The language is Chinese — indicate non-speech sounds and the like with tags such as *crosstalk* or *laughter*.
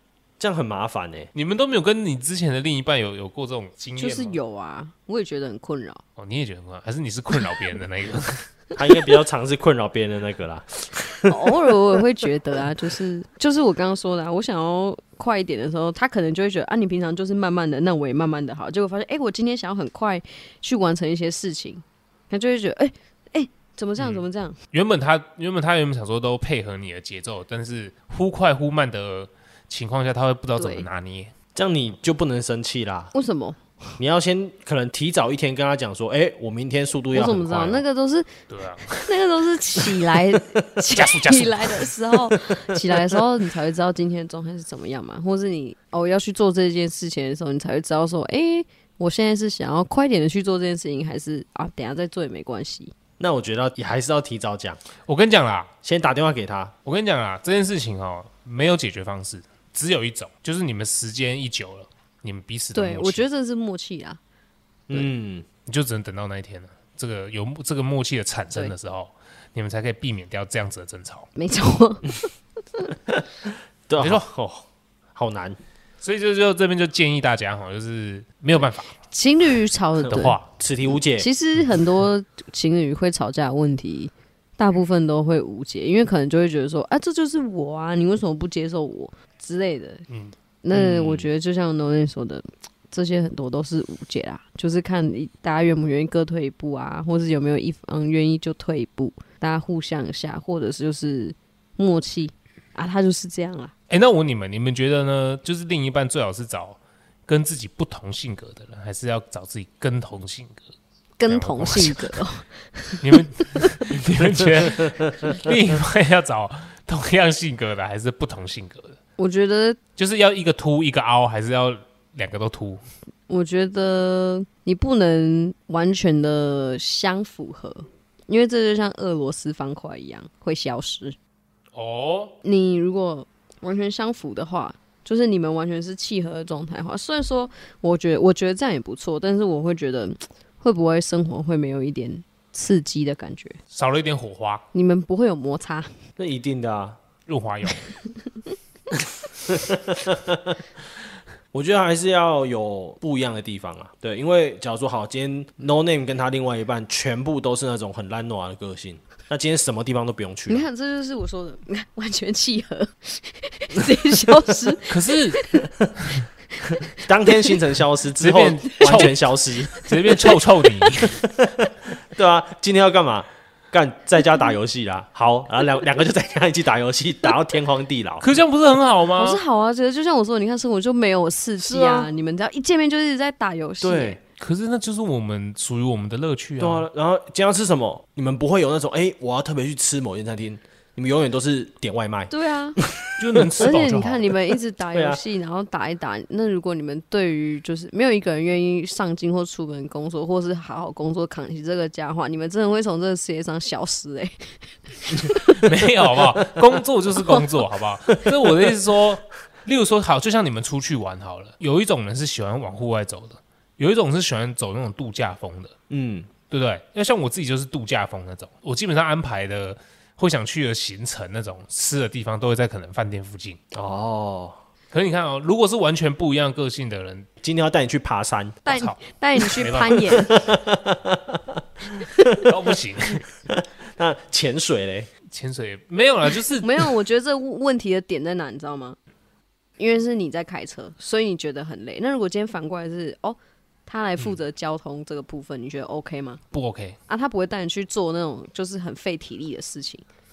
这样很麻烦呢、欸你们都没有跟你之前的另一半有有过这种经验就吗？是有啊，我也觉得很困扰。哦，你也觉得很困扰，还是你是困扰别人的那一个？ *laughs* 他应该比较常是困扰别人的那个啦。 *laughs* *laughs* 偶尔我也会觉得啊，就是就是我刚刚说的、啊，我想要快一点的时候，他可能就会觉得啊，你平常就是慢慢的，那我也慢慢的好。结果发现，哎、我今天想要很快去完成一些事情，他就会觉得，哎、哎、怎么嗯这样，怎么这样？原本他原本他原本想说都配合你的节奏，但是忽快忽慢的情况下，他会不知道怎么对拿捏。这样你就不能生气啦，为什么？你要先可能提早一天跟他讲说，哎、我明天速度我要怎很么知快道哦、？那个都是对 *laughs* 啊，那个都是起 *laughs* 来加速加速起来的时候，起来的时候你才会知道今天的状态是怎么样嘛，或是你哦要去做这件事情的时候，你才会知道说，诶，我现在是想要快点的去做这件事情，还是啊等一下再做也没关系。那我觉得也还是要提早讲， *laughs* 我跟你讲啦，先打电话给他。我跟你讲啦，这件事情哦，没有解决方式，只有一种，就是你们时间一久了，你们彼此的对，默契我觉得这是默契啊，嗯，你就只能等到那一天了。这个有这个默契的产生的时候，你们才可以避免掉这样子的争吵。没错。对啊，没错哦，好难。所以就就这边就建议大家哈，就是没有办法 *laughs* 情侣吵的，话，此题无解对。其实很多情侣会吵架的问题。大部分都会无解，因为可能就会觉得说，啊，这就是我啊，你为什么不接受我之类的。嗯，那我觉得就像 n o n 说的，这些很多都是无解啦，就是看你大家愿不愿意各退一步啊，或是有没有一方愿意就退一步，大家互相一下，或者是就是默契啊，他就是这样啦。哎、那我问你们，你们觉得呢？就是另一半最好是找跟自己不同性格的人，还是要找自己跟同性格？跟同性格，哦你们你们觉得另一半要找同样性格的，还是不同性格的？ *laughs* 我觉得，就是要一个凸一个凹，还是要两个都凸？我觉得你不能完全的相符合，因为这就像俄罗斯方块一样会消失。哦，你如果完全相符的话，就是你们完全是契合的状态的话，虽然说我觉得我觉得这样也不错，但是我会觉得嗯会不会生活会没有一点刺激的感觉？少了一点火花，你们不会有摩擦？那一定的啊，润滑油。我觉得还是要有不一样的地方啊。对，因为假如说好，今天 No Name 跟他另外一半全部都是那种很烂暖的个性，那今天什么地方都不用去你了。看，这就是我说的，你看完全契合， *laughs* 直接消失。可是当天行程消失之后，随便完全消失。直接变臭臭泥， *laughs* 对啊，今天要干嘛？干在家打游戏啦。 *laughs* 好，然后两两个就在家一起打游戏，打到天荒地 *laughs* 老。可这样不是很好吗我是？好啊，觉得就像我说的，你看生活就没有刺激啊，是啊你们只要一见面就一直在打游戏。对，可是那就是我们属于我们的乐趣对啊。啊。然后今天要吃什么？你们不会有那种哎、我要特别去吃某间餐厅，你们永远都是点外卖。对啊，就能吃而饱且就你好。看，你们一直打对啊游戏，然后打一打。那如果你们对于就是没有一个人愿意上进或出门工作，或是好好工作扛起这个家的话，你们真的会从这个世界上消失哎、 *laughs* 没有好不好？工作就是工作，好不好？这我的意思说，例如说，好，就像你们出去玩好了，有一种人是喜欢往户外走的，有一种是喜欢走那种度假风的，嗯，对不对？要像我自己就是度假风那种，我基本上安排的会想去的行程，那种吃的地方都会在可能饭店附近。哦，可是你看哦，如果是完全不一样个性的人，今天要带你去爬山，我带你操，带你去没办法攀岩，都不行， *laughs* 那潜水嘞？潜水也没有啦，就是没有？我觉得这问题的点在哪，你知道吗？因为是你在开车，所以你觉得很累。那如果今天反过来是哦，他来负责交通这个部分，你觉得 OK 吗？不 OK。啊，他不会带你去做那种就是很费体力的事情，